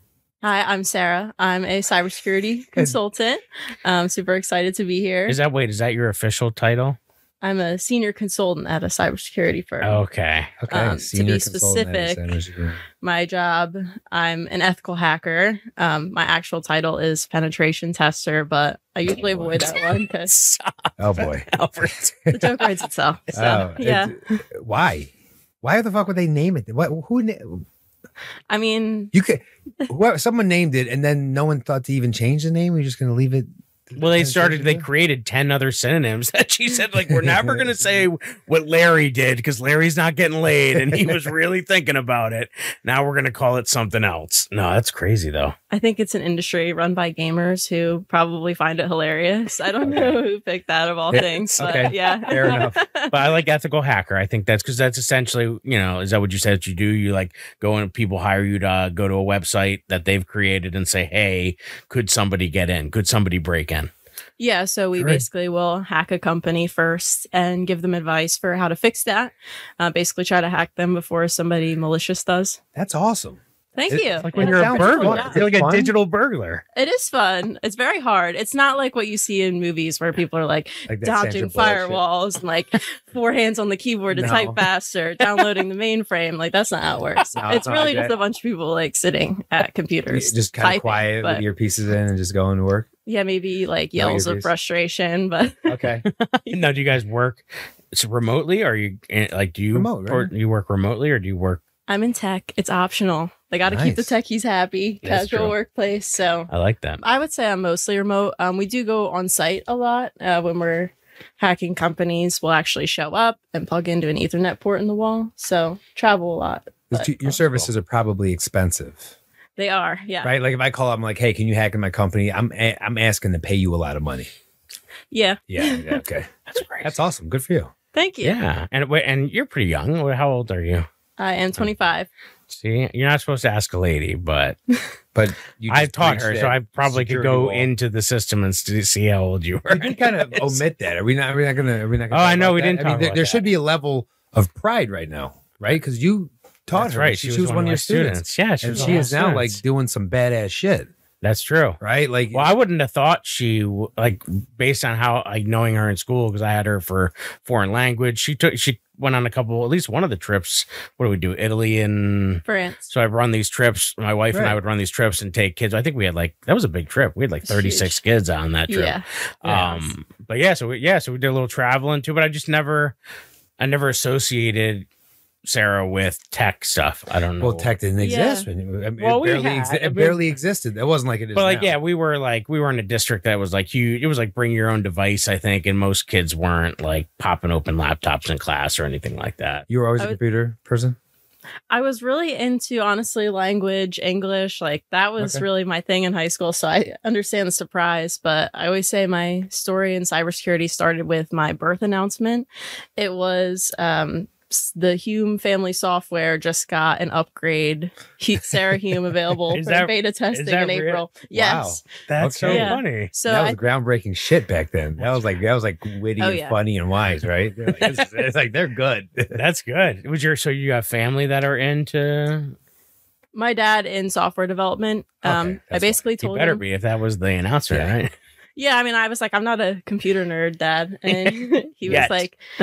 Hi, I'm Sarah. I'm a cybersecurity consultant. I'm super excited to be here. Is that wait? Is that your official title? I'm a senior consultant at a cybersecurity firm. Okay. Okay, Um, to be specific, My job, I'm an ethical hacker. Um, my actual title is penetration tester, but I usually avoid that one because Oh boy. Albert. the joke writes itself. So, Oh, yeah. it- why? Why the fuck would they name it? What? Who? I mean, You could. Whoever, someone named it, and then no one thought to even change the name. We're just going to leave it. Well, they started. They created ten other synonyms that she said. Like, we're never going to say what Larry did because Larry's not getting laid, and he was really thinking about it. Now we're going to call it something else. No, that's crazy though. I think it's an industry run by gamers who probably find it hilarious. I don't know who picked that of all Yeah, things, but okay. yeah. Fair enough. But I like ethical hacker. I think that's because that's essentially, you know, is that what you said that you do? You like go and people hire you to uh, go to a website that they've created and say, hey, could somebody get in? Could somebody break in? Yeah, so we Great. basically will hack a company first and give them advice for how to fix that. Uh, basically, try to hack them before somebody malicious does. That's awesome. Thank It- you. it's Like when It you're a sounds burglar, fun. you're like a digital burglar. it is fun. It's very hard. It's not like what you see in movies where people are like Like dodging Sandra Bullock shit. firewalls and like four hands on the keyboard to No. type faster, downloading the mainframe. Like that's not how it works. No, it's it's really just that. a bunch of people like sitting at computers, Just kind of quiet but- with your pieces in and just going to work. Yeah, maybe like No yells of frustration, but Okay. now, do you guys work s- remotely, or you eh, like do you Remote, or right? you work remotely, or do you work? I'm in tech. It's optional. They got to keep the Nice. techies happy. That's Casual true. workplace. So I like that. I would say I'm mostly remote. Um, we do go on site a lot uh, when we're hacking companies. We'll actually show up and plug into an Ethernet port in the wall. So travel a lot. But two- Your services are probably expensive, they are, yeah, right? Like if I call up, I'm like, "Hey, can you hack in my company?" I'm a- I'm asking to pay you a lot of money. yeah. Yeah. yeah okay. That's great. That's awesome. Good for you. Thank you. yeah, and and you're pretty young. How old are you? I am 25. See, you're not supposed to ask a lady, but But you I've taught her, so I probably could go wall. into the system and st- see how old you were. We did kind of omit that. Are we not? Are we not gonna? Are we not? Gonna Oh, I know, we that? didn't I talk mean, there, about there that. should be a level of pride right now, right? Because you taught That's her. right. She, she was one of your students, Yeah, she and was she is my now like doing some badass shit, That's true. right? Like, Well, I wouldn't have thought she like based on how like knowing her in school because I had her for foreign language. She took she went on a couple, at least one of the trips. What do we do? Italy and France. so I've run these trips. My wife and I would run these trips and take kids. I think we had like that was a big trip. We had like It's 36 kids on that trip. Yeah. Um, but yeah, so we, yeah, so we did a little traveling too. But I just never, I never associated Sarah with tech stuff. I don't know. Well, tech didn't exist. When it, I mean, Well, it we barely, had- exi- it barely existed. It wasn't like it is. But like, now. yeah, we were like, we were in a district that was like huge. It was like bring your own device, I think, and most kids weren't like popping open laptops in class or anything like that. you were always I a was- computer person. I was really into honestly language, English, like that was Okay. really my thing in high school. So I understand the surprise, but I always say my story in cybersecurity started with my birth announcement. It was um s- the Hume family software just got an upgrade. He- Sarah Hume available for that- beta testing that in real? April. Yes. That's Okay. so Yeah. funny. So that I was groundbreaking shit back then. That was like that was like witty Oh, and yeah. funny and wise, right? Like, it's, it's like they're good. That's good. Was your so you have family that are into? my dad in software development. Okay, Um, I basically why. basically You better him, be if that was the announcer, Yeah. right? Yeah, I mean, I was like, I'm not a computer nerd, dad. And he was like,